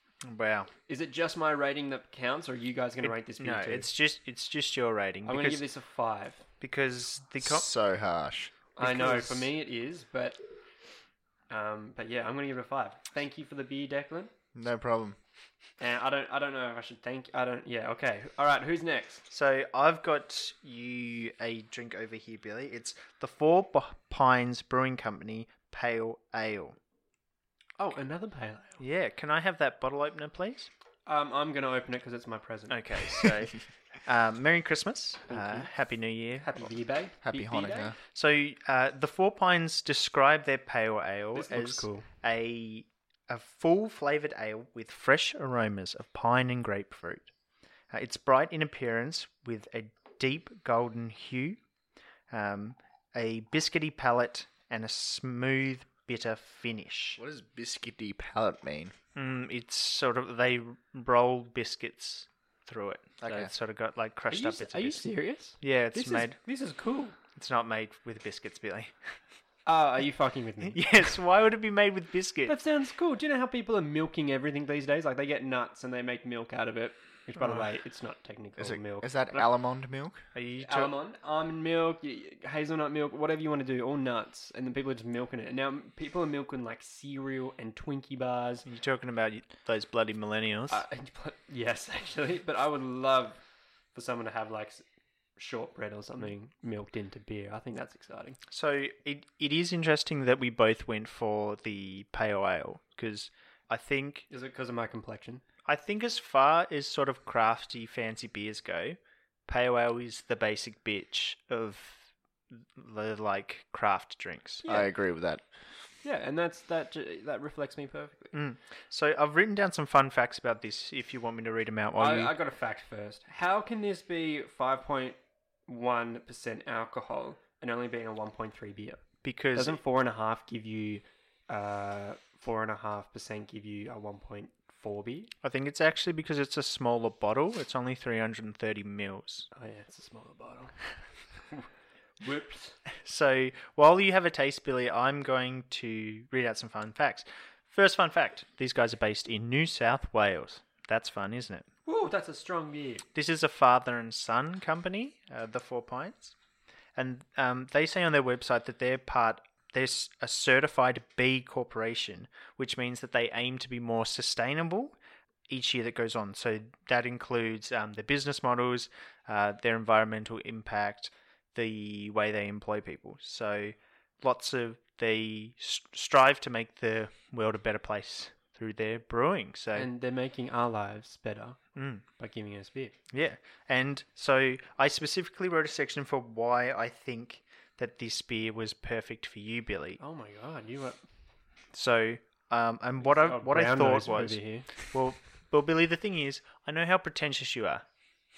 Wow, Is it just my rating that counts, or are you guys going to It- rate this beer no, too? it's just it's just your rating. I'm going to because- give this a five. because the co- so harsh. I know for because- me it is, but um, but yeah, I'm going to give it a five. Thank you for the beer, Declan. No problem. And I don't, I don't know if I should thank. I don't. Yeah. Okay. All right. Who's next? So I've got you a drink over here, Billy. It's the Four P- Pines Brewing Company Pale Ale. Oh, another pale ale. Yeah, can I have that bottle opener, please? Um, I'm going to open it because it's my present. Okay, so um, Merry Christmas, uh, Happy New Year. Happy beer day. Happy Beer- beer day. Hanukkah. So uh, the Four Pines describe their pale ale This looks as cool. a a full flavored ale with fresh aromas of pine and grapefruit. Uh, it's bright in appearance with a deep golden hue, um, a biscuity palate, and a smooth bitter finish. What does biscuity palate mean? Mm, it's sort of they roll biscuits through it. So Okay. it's sort of got like Are crushed you, up bits are of you biscuit. serious? Yeah, it's This is, made. this is cool. It's not made with biscuits, Billy. Uh, are you fucking with me? yes, why would it be made with biscuits? That sounds cool. Do you know how people are milking everything these days? Like they get nuts and they make milk out of it. Which, Uh, by the way, it's not technically Is, it, milk. is that almond milk? Are you ta- almond, almond milk, y- y- hazelnut milk, whatever you want to do, all nuts, and then people are just milking it. Now people are milking like cereal and Twinkie bars. you talking about you- those bloody millennials? Uh, yes, actually, but I would love for someone to have like s- shortbread or something milked into beer. I think that's exciting. so it it is interesting that we both went for the pale ale because I think Is it because of my complexion? I think as far as sort of crafty fancy beers go, pale ale is the basic bitch of the like craft drinks. Uh, Yeah. I agree with that. Yeah, and that's that. j- That reflects me perfectly. Mm. So I've written down some fun facts about this. If you want me to read them out, while I, you I got a fact first. How can this be 5.1% alcohol and only being a 1.3 beer? because Doesn't four and a half give you uh four and a half percent give you a 1.4 beer? I think it's actually because it's a smaller bottle. It's only three hundred and thirty mils. Oh yeah, it's a smaller bottle. Whoops. So while you have a taste, Billy, I'm going to read out some fun facts. First fun fact: these guys are based in New South Wales. That's fun, isn't it? Whoa, that's a strong beer. This is a father and son company, uh, the Four Pines, and um, they say on their website that they're part they're s- a certified B corporation, which means that they aim to be more sustainable each year that goes on. So that includes um, their business models, uh, their environmental impact, the way they employ people. So lots of they s- strive to make the world a better place through their brewing. So And they're making our lives better mm. by giving us beer. Yeah. And so I specifically wrote a section for why I think that this beer was perfect for you, Billy. Oh my god, you were So, um, and what I God, what I brown thought nose over was, here. well, well, Billy, the thing is, I know how pretentious you are.